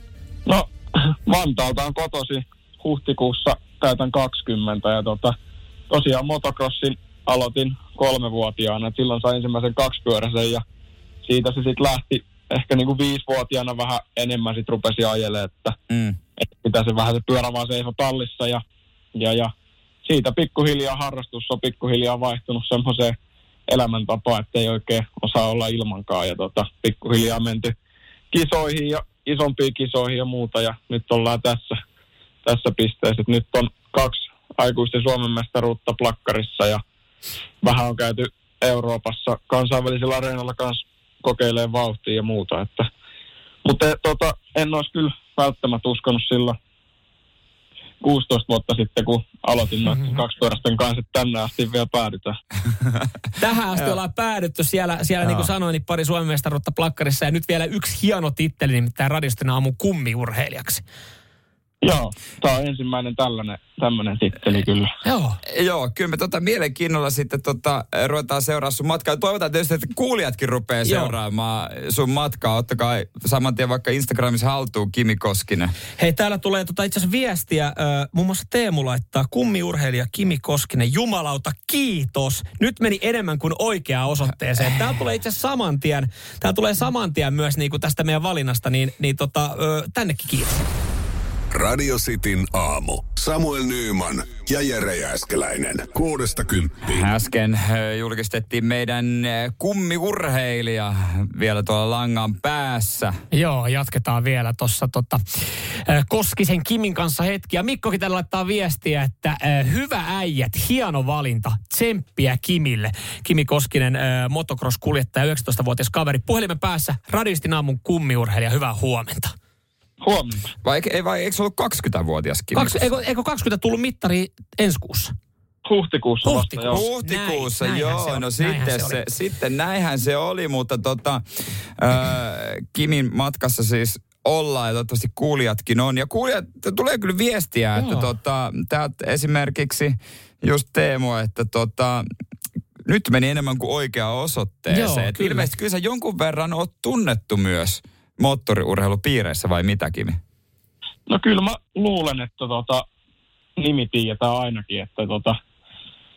No, Vantaalta on kotosi huhtikuussa täytän 20 ja tota, tosiaan motocrossin aloitin kolmevuotiaana. Et silloin sain ensimmäisen kaksipyöräisen ja siitä se sitten lähti ehkä niinku viisivuotiaana vähän enemmän sitten rupesi ajelemaan, että, Mm. että pitää se vähän se pyörä vaan seiso tallissa ja, ja, ja siitä pikkuhiljaa harrastus on pikkuhiljaa vaihtunut semmoiseen elämäntapaan, että ei oikein osaa olla ilmankaan ja tota, pikkuhiljaa menty kisoihin ja isompiin kisoihin ja muuta ja nyt ollaan tässä, tässä pisteessä. Nyt on kaksi aikuisten Suomen mestaruutta plakkarissa ja vähän on käyty Euroopassa kansainvälisellä areenalla kanssa kokeilemaan vauhtia ja muuta. Että, mutta tota, en olisi kyllä välttämättä uskonut silloin 16 vuotta sitten, kun aloitin noiden kaksipyöräisten kanssa, että tänne asti vielä päädytään. Tähän asti ollaan päädytty siellä, siellä niin kuin sanoin, niin pari Suomen mestaruutta plakkarissa ja nyt vielä yksi hieno titteli, nimittäin radistin aamun kummiurheilijaksi. Joo, tämä on ensimmäinen tällainen, tämmöinen titteli kyllä. Joo. Joo, kyllä me tota mielenkiinnolla sitten tota, ruvetaan seuraamaan sun matkaa. Toivotaan tietysti, että kuulijatkin rupeaa Joo. seuraamaan sun matkaa. Ottakaa saman tien vaikka Instagramissa haltuun Kimi Koskinen. Hei, täällä tulee tota itse asiassa viestiä. Ö, muun muassa Teemu laittaa kummiurheilija Kimi Koskinen. Jumalauta, kiitos. Nyt meni enemmän kuin oikeaan osoitteeseen. Täällä tulee itse asiassa saman tien, täällä tulee saman tien myös niin kuin tästä meidän valinnasta, niin, niin tota, ö, tännekin kiitos. Radio Cityn aamu. Samuel Nyyman ja Jere Jääskeläinen. Kuudesta kymppiin. Äsken julkistettiin meidän kummiurheilija vielä tuolla langan päässä. Joo, jatketaan vielä tuossa tota, Koskisen Kimin kanssa hetki. Ja Mikkokin täällä laittaa viestiä, että hyvä äijät, hieno valinta, tsemppiä Kimille. Kimi Koskinen, motocross-kuljettaja, 19-vuotias kaveri, puhelimen päässä, radistin aamun kummiurheilija, hyvää huomenta. Huomenta. Vai, ei, vai eikö se ollut 20-vuotias Kimi? Kaksi, eikö, eikö 20 tullut mittari ensi kuussa? Huhtikuussa vasta, Huhtikuussa. joo. Huhtikuussa, Näin- näinhän joo. oli, no näinhän sitten, se se, sitten näinhän se oli, mutta tota, äh, Kimin matkassa siis ollaan ja toivottavasti kuulijatkin on. Ja kuulijat, tulee kyllä viestiä, että Joo. tota, täältä esimerkiksi just Teemu, että tota, nyt meni enemmän kuin oikeaan osoitteeseen. Joo, Et kyllä. Ilmeisesti kyllä sä jonkun verran oot tunnettu myös moottoriurheilupiireissä vai mitä Kimi? No kyllä mä luulen, että tota, nimi tiedetään ainakin, että tota,